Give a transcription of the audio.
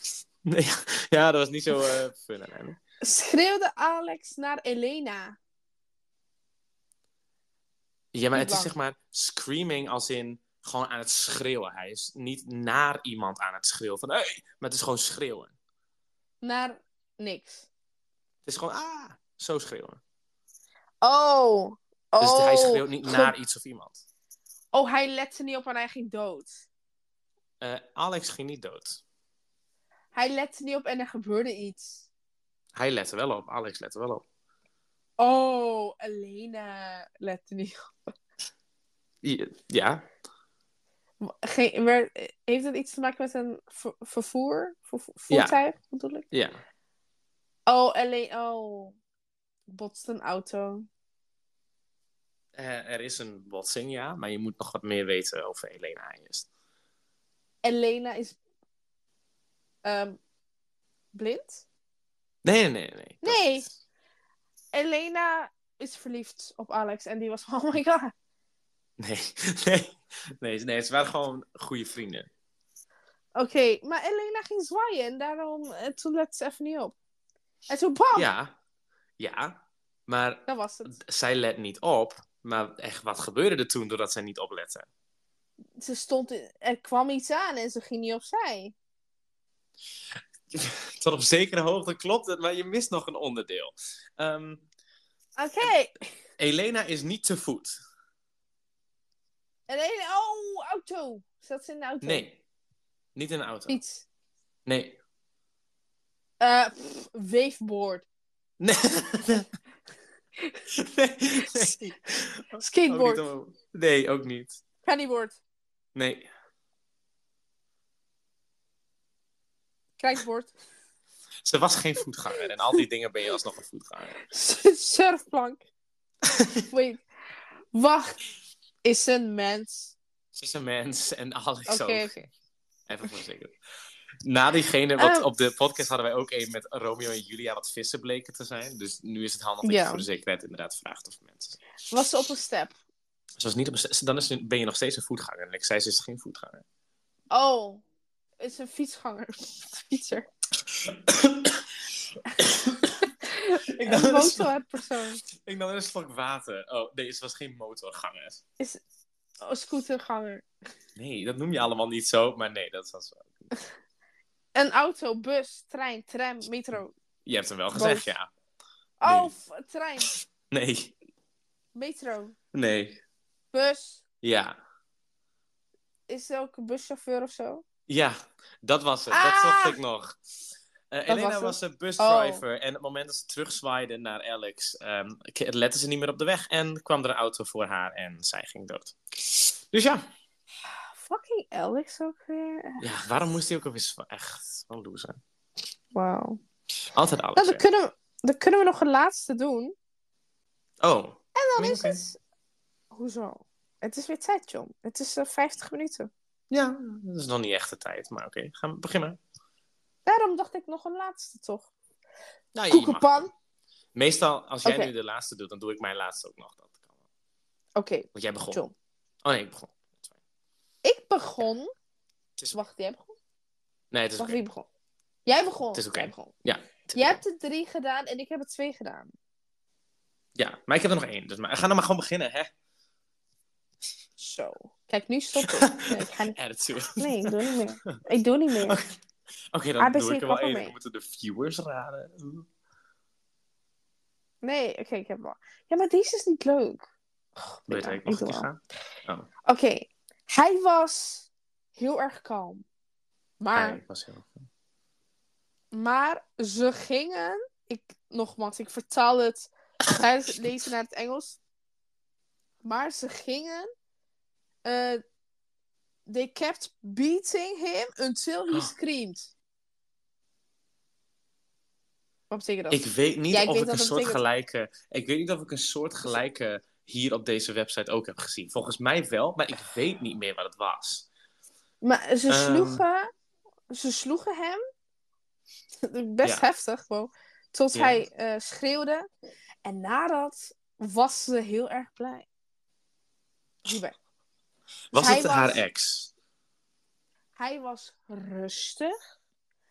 Nee, ja, ja, dat was niet zo eh fun aan hem. Schreeuwde Alex naar Elena. Ja, maar Niet het is lang. zeg maar screaming als in gewoon aan het schreeuwen. Hij is niet naar iemand aan het schreeuwen van hey! maar het is gewoon schreeuwen. Naar niks. Het is gewoon ah, zo schreeuwen. Oh. Oh. Dus hij schreeuwt niet Ge- naar iets of iemand. Oh, hij lette niet op en hij ging dood. Eh, Alex ging niet dood. Hij lette niet op en er gebeurde iets. Hij lette wel op. Alex lette wel op. Oh, Elena lette niet op. Ja, Ja, Geen, maar, eh, heeft dat iets te maken met een ver- vervoer? Vervo- voertuig bedoel ik? ja. Oh, Elena. Oh. Botst een auto. Eh, er is een botsing, ja, maar je moet nog wat meer weten over Elena eerst. Elena is. ehm, blind? Nee, nee, nee. dat- Nee. Elena is verliefd op Alex en die was van, oh my god. Nee, nee, nee, nee, ze waren gewoon goede vrienden. Oké, maar Elena ging zwaaien en daarom, en toen lette ze even niet op. En toen bam, Ja, ja, maar dat was het. zij let niet op. Maar echt, wat gebeurde er toen doordat zij niet oplette? Ze stond, in- er kwam iets aan en ze ging niet opzij. Tot op zekere hoogte klopt het, maar je mist nog een onderdeel. Ehm, Oké, Elena is niet te voet. Elena, oh, auto. Zat ze in de auto? Nee, niet in een auto. Fiets. Nee. Eh, pff, waveboard. Nee. nee, nee. Skateboard. Ook Oh, niet om- Nee, ook niet. Pennyboard. Nee. Krijtboard. Ze was geen voetganger. En al die dingen ben je alsnog een voetganger. Surfplank. Wait. Wacht. Is ze een mens? Ze is een mens en Alex Oké, ook. oké. Even voor zeker. Na diegene, want Eh. op de podcast hadden wij ook een met Romeo en Julia wat vissen bleken te zijn. Dus nu is het handig dat je Ja. voor de zekerheid inderdaad vraagt of mensen zijn. Was ze op een step? Zoals niet op, een st- dan is, ze- ben je nog steeds een voetganger. En ik zei, ze is geen voetganger. Oh, is een fietsganger. Fietser. ik, Een motorpersoon. ik nam een slok water. Oh, nee, ze was geen motorganger. Oh, scooterganger. Nee, dat noem je allemaal niet zo, maar nee, dat was wel. Een auto, bus, trein, tram, metro. Je hebt hem wel gezegd, Boot. ja. Oh, Nee. f- trein, Nee, metro, nee, bus. ja. Is er ook een buschauffeur of zo? Ja, dat was het. Dat Ah! zocht ik nog. Eh, was Elena was, het. Oh. de busdriver. En op het moment dat ze terugzwaaide naar Alex, ehm, k- lette ze niet meer op de weg. En kwam er een auto voor haar en zij ging dood. Dus ja, Fucking Alex ook weer. ja waarom moest hij ook alweer zwa- echt wel loser? Wauw. Altijd Alex. Nou, dan hè? kunnen, we, dan kunnen we nog een laatste doen. Oh. En Dan is het... Hoezo? Het is weer tijd, John. Het is eh, 50 minuten. Ja, dat is nog niet echt de tijd, maar oké, gaan we beginnen. Daarom dacht ik nog een laatste, toch? Nou, je mag. Koekenpan. Oké. Meestal, als jij Oké. nu de laatste doet, dan doe ik mijn laatste ook nog. Dat kan wel. Want jij begon. John. Oh nee, ik begon. Ik begon. is- Wacht, jij begon? Nee, het is Wacht, oké. wie begon? Jij begon. Het is oké. Jij begon. Het is Jij oké. hebt er drie gedaan en ik heb er twee gedaan. Ja, maar ik heb er nog één. Dus maar, ga nou maar gewoon beginnen, hè? Zo. Kijk, nu stop ik. Nee, ik ga niet... Ja, dat zullen we- nee, ik doe niet meer. Ik doe niet meer. Oké, dan ABC doe ik er wel kapper één. mee. Dan moeten de viewers raden. Nee, oké, ik heb wel. Ja, maar deze is dus niet leuk. Och, Weet prima, ik, Ah, mag doe ik wel. gaan? Oké, hij was heel erg kalm. Maar, Nee, ik was heel... maar ze gingen. Ik, nogmaals, ik vertaal het tijdens het lezen naar het Engels. Maar ze gingen. eh, they kept beating him until he Oh. screamed. Wat betekent dat? Ik weet niet Ja, ik of weet ik wat een dat soort betekent. gelijke. Ik weet niet of ik een soort gelijke hier op deze website ook heb gezien. Volgens mij wel, maar ik weet niet meer wat het was. Maar ze Ehm. sloegen, ze sloegen hem, best Ja. heftig gewoon, tot Ja. hij eh, schreeuwde. En nadat was ze heel erg blij. Hierbij. Was Zij het was- haar ex? Hij was rustig.